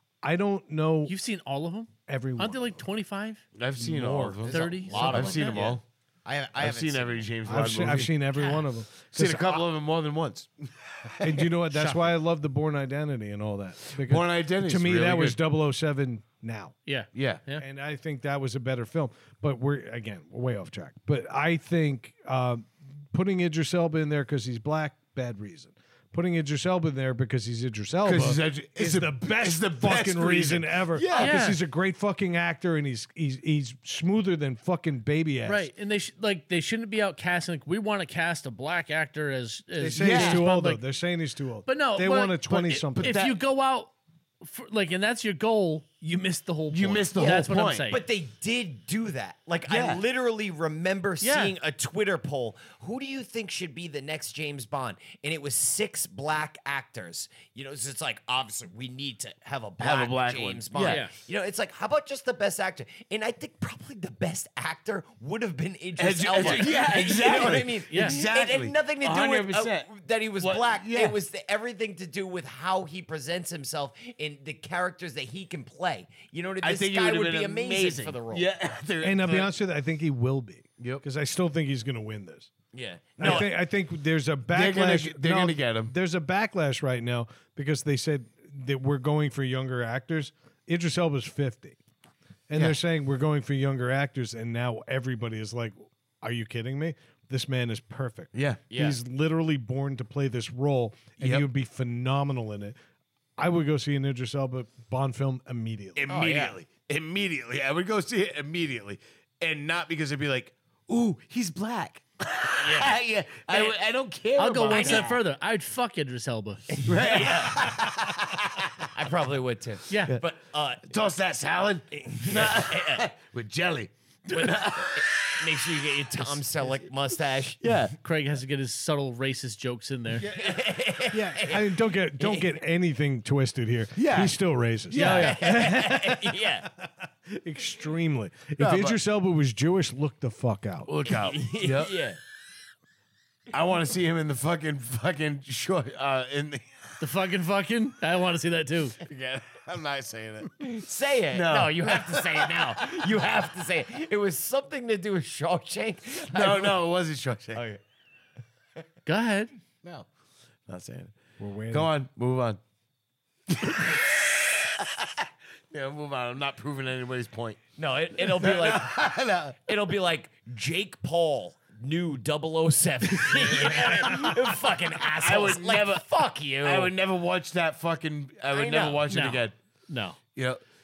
I don't know You've seen all of them? everyone. Aren't they like twenty five? I've seen all of them. 30, lot of I've them. seen them all. I, I I've haven't seen every James Bond I've, movie. seen, I've seen every one of them. seen a couple of them more than once. And you know what? That's why I love the Born Identity and all that. Because Born Identity. to me, that was 007 now. Yeah. Yeah. Yeah. And I think that was a better film. But we're, again, we're way off track. But I think um, putting Idris Elba in there because he's black, bad reason. Putting Idris Elba in there because he's Idris Elba he's Idris- it's is the- the, best it's the best fucking reason. reason. ever. Yeah. Because Yeah. he's a great fucking actor and he's he's he's smoother than fucking baby ass. Right, and they sh- like they shouldn't be out casting. Like we want to cast a black actor as, as They say James he's too Bond, old, like- though. They're saying he's too old. But no, They but- want a but 20 something. If that- you go out, for, like, and that's your goal, you missed the whole. Point. You missed the that's whole what point. I'm saying. But they did do that. Like Yeah. I literally remember Yeah. seeing a Twitter poll. Who do you think should be the next James Bond? And it was six black actors. You know, so it's like obviously we need to have a black, Have a black one. James Bond. Yeah. You know, it's like how about just the best actor? And I think probably the best actor would have been Idris As- Elba. as- yeah, You know what exactly. I mean? Yeah. It Exactly. had nothing to do with uh, 100%. that he was What- black. yeah. It was the, everything to do with how he presents himself and the characters that he can play. You know what I mean? I this think he guy would've would been be amazing, for the role. Yeah. And I'll be honest with you, I think he will be. Because I still think he's going to win this. Yeah. I, No, think, I think there's a backlash. gonna get- they're no, gonna get 'em. There's a backlash right now because they said that we're going for younger actors. Idris Elba's 50. And they're saying we're going for younger actors. And now everybody is like, are you kidding me? This man is perfect. Yeah. Yeah. He's literally born to play this role and Yep. he would be phenomenal in it. I would go see an Idris Elba Bond film immediately. immediately. Immediately. I would go see it immediately. And not because it'd be like, ooh, he's black. Yeah. yeah. I, w- I don't care. I'll go about one that. step further. I'd fuck Idris Elba. I probably would too. Yeah. But uh, Toss that salad with jelly. make sure you get your Tom Selleck mustache. Yeah. Craig has to get his subtle racist jokes in there. Yeah. I mean, don't get don't get anything twisted here. Yeah. He's still racist. Yeah. yeah. Extremely. If but- Idris Elba was Jewish, look the fuck out. Look out. Yep. Yeah. I want to see him in the fucking fucking short uh in the The fucking fucking. I want to see that too. Forget it. I'm not saying it. Say it. No. No. you have to say it now. You have to say it. It was something to do with Shawshank. No, no, it wasn't Shawshank. Go ahead. No. Not saying it. We're waiting. Go on, move on. yeah, move on. I'm not proving anybody's point. No, it, it'll be like it'll be like Jake Paul. New 007. fucking assholes. I would like, never. Fuck you. I would never watch that fucking I would I never know. watch it No. again. No. You know,